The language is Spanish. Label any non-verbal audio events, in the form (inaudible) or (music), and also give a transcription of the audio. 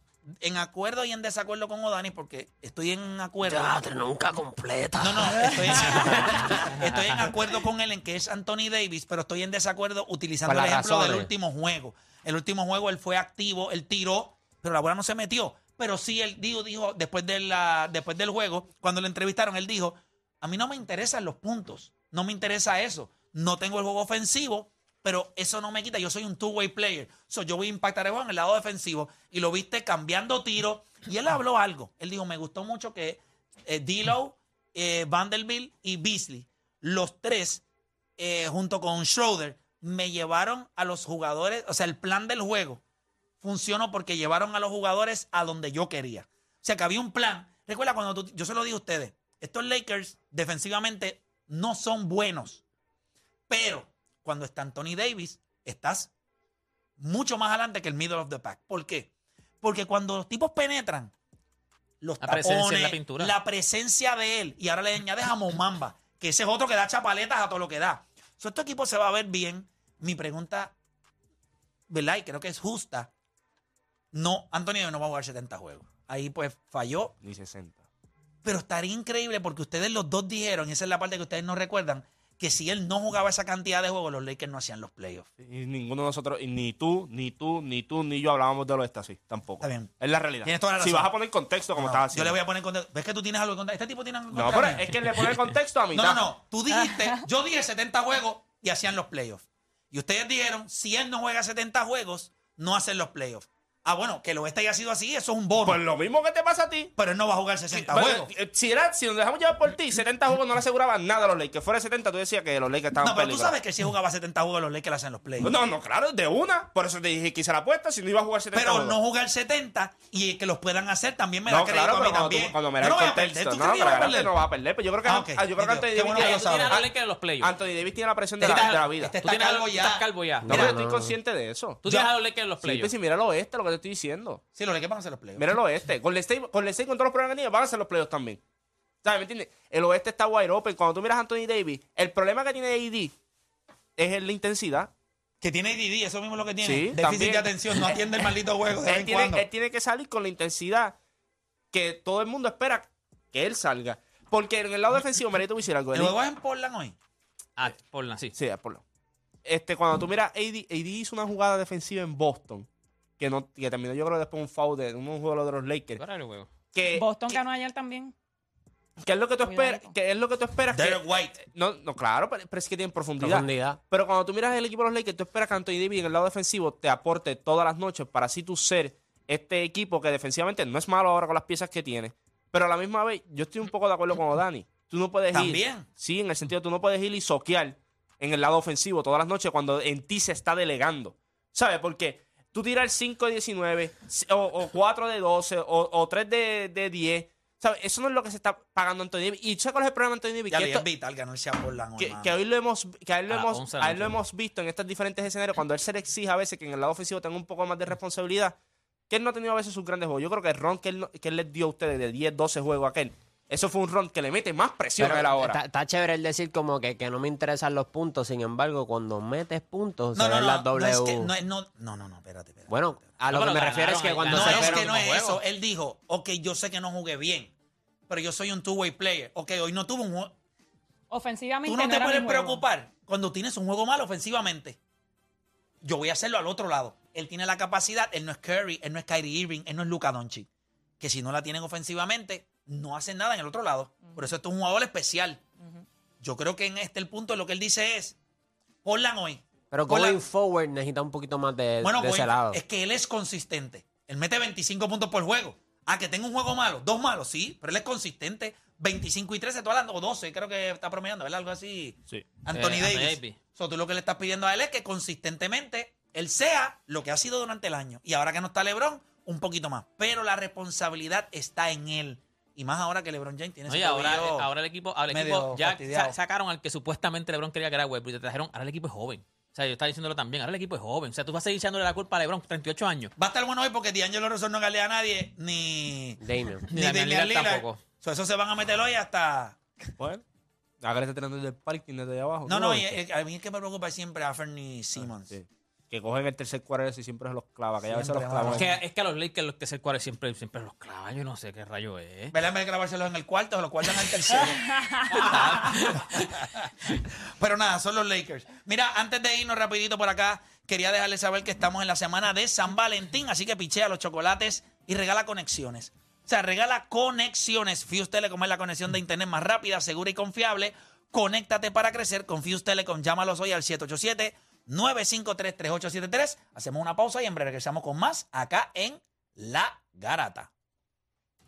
en acuerdo y en desacuerdo con O'Dani porque estoy en acuerdo. Teatro nunca completa. No, no, estoy en, (laughs) estoy en acuerdo con él en que es Anthony Davis, pero estoy en desacuerdo utilizando Por el las ejemplo del razones. último juego. El último juego él fue activo, él tiró, pero la bola no se metió. Pero sí, él dijo, dijo después, de la, después del juego, cuando lo entrevistaron, él dijo, a mí no me interesan los puntos, no me interesa eso, no tengo el juego ofensivo, pero eso no me quita, yo soy un two-way player, so, yo voy a impactar el juego en el lado defensivo, y lo viste cambiando tiro, y él habló algo, él dijo, me gustó mucho que eh, D-Low, eh, Vanderbilt y Beasley, los tres, eh, junto con Schroeder, me llevaron a los jugadores, o sea, el plan del juego funcionó porque llevaron a los jugadores a donde yo quería. O sea, que había un plan. Recuerda cuando tú- yo se lo digo a ustedes, estos Lakers defensivamente no son buenos, pero cuando está Anthony Davis, estás mucho más adelante que el middle of the pack. ¿Por qué? Porque cuando los tipos penetran, los La tapones, presencia en la pintura. la presencia de él, y ahora le añades a Momamba, que ese es otro que da chapaletas a todo lo que da. So, este equipo se va a ver bien. Mi pregunta, ¿verdad? Y creo que es justa. No, Anthony Davis no va a jugar 70 juegos. Ahí pues falló, Ni 60. pero estaría increíble porque ustedes los dos dijeron, y esa es la parte que ustedes no recuerdan, que si él no jugaba esa cantidad de juegos, los Lakers no hacían los playoffs. Y ninguno de nosotros, y ni tú, ni tú, ni tú, ni yo hablábamos de lo de esta, sí, tampoco. Está bien. Es la realidad. Tienes toda la Si razón. vas a poner contexto como No, estaba yo haciendo. le voy a poner contexto. ¿Ves que tú tienes algo en contra? Este tipo tiene algo en No, contra pero mí. es que le pone contexto a (laughs) mí. No, no, no. Tú dijiste, yo dije 70 juegos y hacían los playoffs. Y ustedes dijeron, si él no juega 70 juegos, no hacen los playoffs. Ah, bueno, que el oeste haya sido así, eso es un bono. Pues lo mismo que te pasa a ti. pero él no va a jugar 60 Bueno, juegos. eh, si, era- si nos dejamos llevar por ti, 70 juegos no le aseguraban nada a los Lakers. Fuera de 70, tú decías que los Lakers estaban No, pero tú peligrosos. sabes que si jugaba 70 juegos, los Lakers le hacen los playoffs. No, no, claro, de una. Por eso te dije que hice la apuesta si no iba a jugar 70 pero juegos. no jugar 70 y que los puedan hacer también me da No, crédito claro, a mí pero cuando, también. tú- cuando me Yo da el no voy a contexto, perder. ¿Tú no, crees que yo pero voy a garante perder? no va a perder. Pero yo creo que, Ah, ok, ah, yo creo que entiendo. Anthony Qué bueno Davis tiene- que Tú lo sabes. tienes a los Lakers en los playoffs. Anthony Davis tiene la presión de Este la, está- de la vida. este Tú está tienes a los- calvo ya. Estás calvo ya. No, Mira, pero yo estoy no. consciente de eso. Tú Yo- tienes a los Lakers en los Sí, pues playoffs. si mira el oeste, lo que te estoy diciendo. Sí, los Lakers van a hacer los playoffs. Mira el oeste. Con el State, con con todos los problemas que tiene, van a ser los playoffs también. ¿Sabes? ¿Me entiendes? El oeste está wide open. Cuando tú miras a Anthony Davis, el problema que tiene AD es en la intensidad. Que tiene ADD, eso mismo es lo que tiene. Sí, Déficit también. de atención, no atiende el maldito juego de vez Él en tiene, cuando. él tiene que salir con la intensidad que todo el mundo espera que él salga. Porque en el lado defensivo, Merito voy a decir algo. ¿El Él- juego es en Portland hoy? Ah, Portland, sí. Sí, por lo. este, cuando tú miras, AD, AD hizo una jugada defensiva en Boston. Que, no, que terminó, yo creo, después un foul de un juego de los Lakers. Ahora el juego. eh, Que, Boston que- ganó ayer también. que es lo que tú Cuidado, esperas? Nico. que es lo que tú esperas? que- Derek White. no, no, claro, pero, pero es que tienen profundidad. Profundidad. Pero cuando tú miras el equipo de los Lakers, tú esperas que Anthony Davis en el lado defensivo te aporte todas las noches para así tú ser este equipo que defensivamente no es malo ahora con las piezas que tiene. Pero a la misma vez, yo estoy un poco de acuerdo con Dani. Tú no puedes ir. También. Sí, en el sentido, tú no puedes ir y soquear en el lado ofensivo todas las noches cuando en ti se está delegando. ¿Sabes? Porque tú tiras 5 de 19, o, o 4 de 12, o, o 3 de, de 10. ¿Sabes? Eso no es lo que se está pagando Anthony Davis. ¿Y sabes cuál es el problema de Anthony Davis? Que Claro, y esto- es vital ganarse a Portland. que, hermano. que hoy lo hemos que a él lo A las hemos 11 de la a él lo noche. hemos visto en estos diferentes escenarios cuando él se le exige a veces que en el lado ofensivo tenga un poco más de responsabilidad que él no ha tenido a veces sus grandes juegos yo creo que el ron que él, no- que él les dio a ustedes de 10 12 juegos aquel eso fue un ron que le mete más presión a él ahora Está, está chévere el decir como que, que no me interesan los puntos, sin embargo, cuando metes puntos, no, se no, ven no, las no, W. es que, no, es- no, no, no, no, espérate, espérate. Bueno, a lo No, que pero me refiero es que ganaron, cuando No, se es fueron- que no es juego. eso. Él dijo, ok, yo sé que no jugué bien, pero yo soy un two-way player. Ok, hoy no tuve un juego. Ofensivamente Tú no te era mi puedes juego. preocupar cuando tienes un juego malo ofensivamente. Yo voy a hacerlo al otro lado. Él tiene la capacidad, él no es Curry, él no es Kyrie Irving, él no es Luka Doncic. Que si no la tienen ofensivamente, no hacen nada en el otro lado. Por eso esto es un jugador especial. Yo creo que en este el punto lo que él dice es, Portland hoy. Pero Con going la- forward necesita un poquito más de, Bueno, de voy- ese lado. es que él es consistente. Él mete 25 puntos por juego. Ah, que tenga un juego malo. Dos malos, sí, pero él es consistente. 25 y 13, tú hablando, o 12, creo que está promediando, ¿verdad? Algo así. Sí. Anthony Eh, Davis. Davis. So, tú lo que le estás pidiendo a él es que consistentemente él sea lo que ha sido durante el año. Y ahora que no está LeBron, un poquito más. Pero la responsabilidad está en él. Y más ahora que LeBron James tiene No, y ese ahora, eh, tobillo. ahora el equipo, ahora el medio equipo ya fastidiado. sa- sacaron al que supuestamente LeBron quería que era Westbrook y te trajeron, ahora el equipo es joven. O sea, yo estaba diciéndolo también, ahora el equipo es joven. O sea, tú vas a seguir echándole la culpa a LeBron, 38 años. Va a estar bueno hoy porque D'Angelo Russell no galea a nadie, ni, Damien. Ni ni Damian Damian Lillard Lillard. tampoco. So, eso se van a meter hoy hasta... bueno ahora está tirando desde el parking desde allá abajo No, ¿Tú no, lo y, viste? Ah, eh, a mí es que me preocupa siempre a Fernie Simmons. Sí. que cogen el tercer cuarto y siempre se los clava que ya a veces los Siempre, clavan mano. Es que, es que a los Lakers los tercer cuartos siempre, siempre los clavan, yo no sé qué rayo es. ¿Verdad? En vez de grabárselos en el cuarto, se los guardan al tercero. Pero nada, son los Lakers. Mira, antes de irnos rapidito por acá, quería dejarles saber que estamos en la semana de San Valentín, así que pichea los chocolates y regala conexiones. O sea, regala conexiones. Fuse Telecom es la conexión de internet más rápida, segura y confiable. Conéctate para crecer con Fuse Telecom. Llámalos hoy al 787 953 3873. Hacemos una pausa y en breve regresamos con más acá en La Garata.